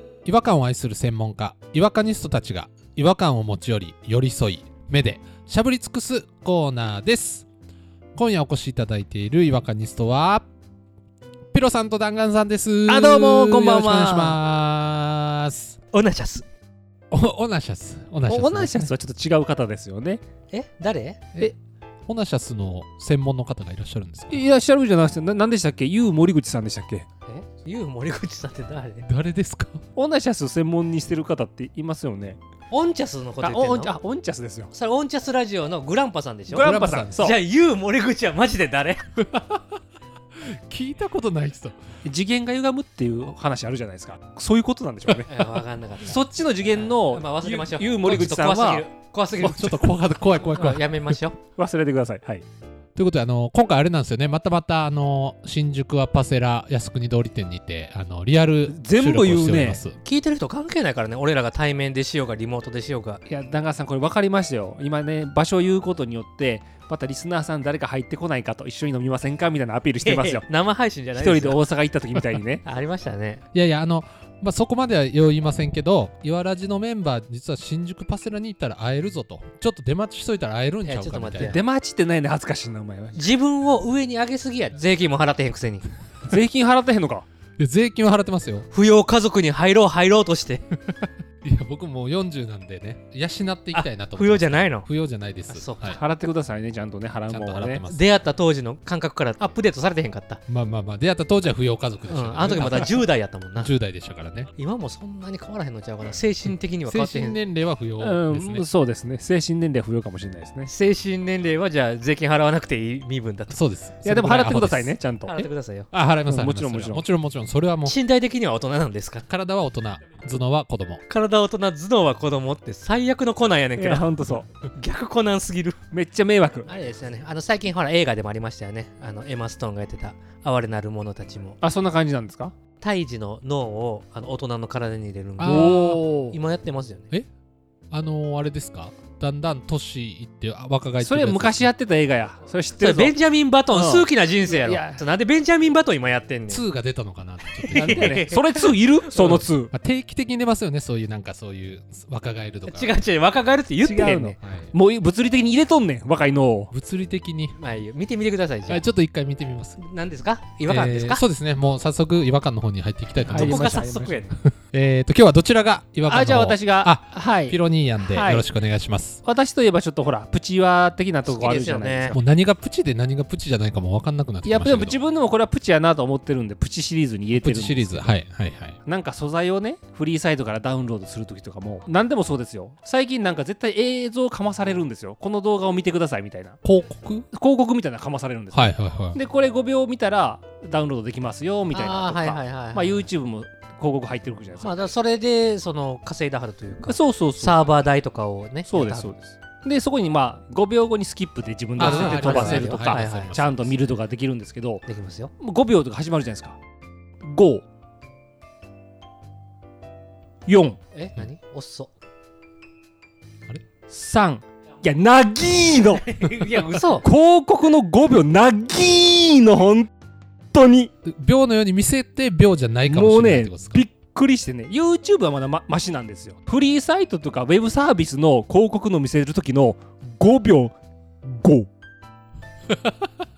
違和感を愛する専門家違和感ニストたちが違和感を持ち寄り寄り添い目でしゃぶり尽くすコーナーです今夜お越しいただいている違和感ニストはピロさんと弾丸さんですあどうもこんばよろしんはくお願いしますオナシャス。おオナシャスオナシャス、おオナシャスはちょっと違う方ですよね。え誰オナシャスの専門の方がいらっしゃるんですかいらっしゃるじゃなくて、ななんでしたっけユウ森口さんでしたっけえユウ森口さんって誰誰ですかオナシャス専門にしてる方っていますよね。オンチャスのことあ、言オってンんチャのあオンチャスですよ。それオンチャスラジオのグランパさんでしょグランパさん。グラそうじゃ。あユウ森口はマジで誰。聞いたことない人次元が歪むっていう話あるじゃないですか。そういうことなんでしょうね分かんなかったそっちの次元のまあ忘れましょうユウ森口さんちょっはと怖すぎる怖すちょっと怖かった怖い怖いぎる怖ういんやめましょう 忘れてください。はい。ということであの今回あれなんですよねまたまたあの新宿はパセラ靖国通り店にてあのリアル全部言収うね録をしております聞いてる人関係ないからね俺らが対面でしようがリモートでしようが。いや、ダンガーさん、これ分かりましたよ。今ね、場所を言うことによって、またリスナーさん誰か入ってこないかと一緒に飲みませんかみたいなアピールしてます よ生配信じゃな一いですよ。人で大阪行った時みたいにね ありましたねいやいやあのまあ、そこまではよう言いませんけど、岩ラジのメンバー、実は新宿パセラに行ったら会えるぞと、ちょっと出待ちしといたら会えるんちゃういやちょっかとみた待っいてな。出待ちってないね、恥ずかしいな、お前は。自分を上に上げすぎや税金も払ってへんくせに税金払ってへんのか。で税金は払ってますよ。扶養家族に入ろう入ろうとしていや、僕もう40なんでね、養っていきたいなと思っ扶て。養じゃないの不要じゃないです。あそうかはい払ってくださいね、ちゃんとね、払うちゃんもとん払っはてね。ます。出会った当時の感覚からアップデートされてへんかったまあまあまあ、出会った当時は扶養家族でしうたから、ん、あの時まだ10代やったもんな10代でしたからね。今もそんなに変わらへんのちゃうかな精神的には精変わってへ神ん年齢は扶養ですね。うん、そうですね。精神年齢は不要かもしれないですね。精神年齢はじゃあ税金払わなくていい身分だとそうです。いや、でも払ってくださいね、ちゃんと。払ってくださいよあ、払います、払いますもちろんもちろんもちろん、もちろん。それはもう、身体的には大人なんですか体は大人、頭脳は子供。体は大人頭脳は子供って最悪のコナンやねんいけや、どほんとそ逆コナンすぎる う。めっちゃ迷惑。あれですよねあの最近ほら映画でもありましたよねあのエマ・ストーンがやってた「哀れなる者たちもあ、そんな感じなんですか」胎児の脳をあの大人の体に入れるんであーおー。今やってますよねあのー、あれですかだんだん年いってあ若返ってそれ昔やってた映画や。それ知ってるそぞれ。ベンジャミン・バトン、うん数奇な人生やろいやそれなんでベンジャミン・バトン今やってんねん2が出たのかなってちょっと なんでやねん それ2いるその2。まあ定期的に出ますよね、そういうなんかそういう若返るとか。違う違う若返るって言ってへ違うんねんの。はいもう物理的に入れとんねん、若い脳を。物理的に。まあいいよ見てみてくださいじゃはあいちょっと一回見てみます。何ですか違和感ですえかー、、そうですね、もう早速違和感の方に入っていきたいと思い入まりすどこまがし早た速やねんえっ、と、今日はどちらが違和感の方あじゃあ私があはピいロニーヤンでよはいろしくお願いします。私といえばちょっとほらプチワ的なとこあるじゃないです好きですよねかもう何がプチで何がプチじゃないかも分かんなくなっていきまやしでたもけ自ど。分でもこれはプチやなと思ってるんでプチシリーズに入れプてるんチですシリーズ。はいはいはい。なんか素材をねフリーサイトからダウンロードする時とかも何でもそうですよ最近なんか絶対映像かまされるんですよこの動画を見てくださいみたいな広告広告みたいなのかまされるんですよ、はいはいはい。でこれ5秒見たらダウンロードできますよみたいなあとーかはいはいはいはいまあ、YouTube も広告入ってるわけじゃないですか、まあだからそれでその稼いだはるというかそうそうそうサーバー代とかをねそうですそうですでそこにまあ5秒後にスキップで自分であ押せて飛ばせるとはいかはいはいちゃんと見るとかできるんですけどできますよもう5秒とか始まるじゃないですか5 4え何遅3いやなぎーのっ いや嘘広告の5秒なぎーの本当に秒のように見せて秒じゃないかももしうれないっねてことですか。びっくりしてね YouTube はまだまマシなんですよフリーサイトとかウェブサービスの広告の見せる時の5秒5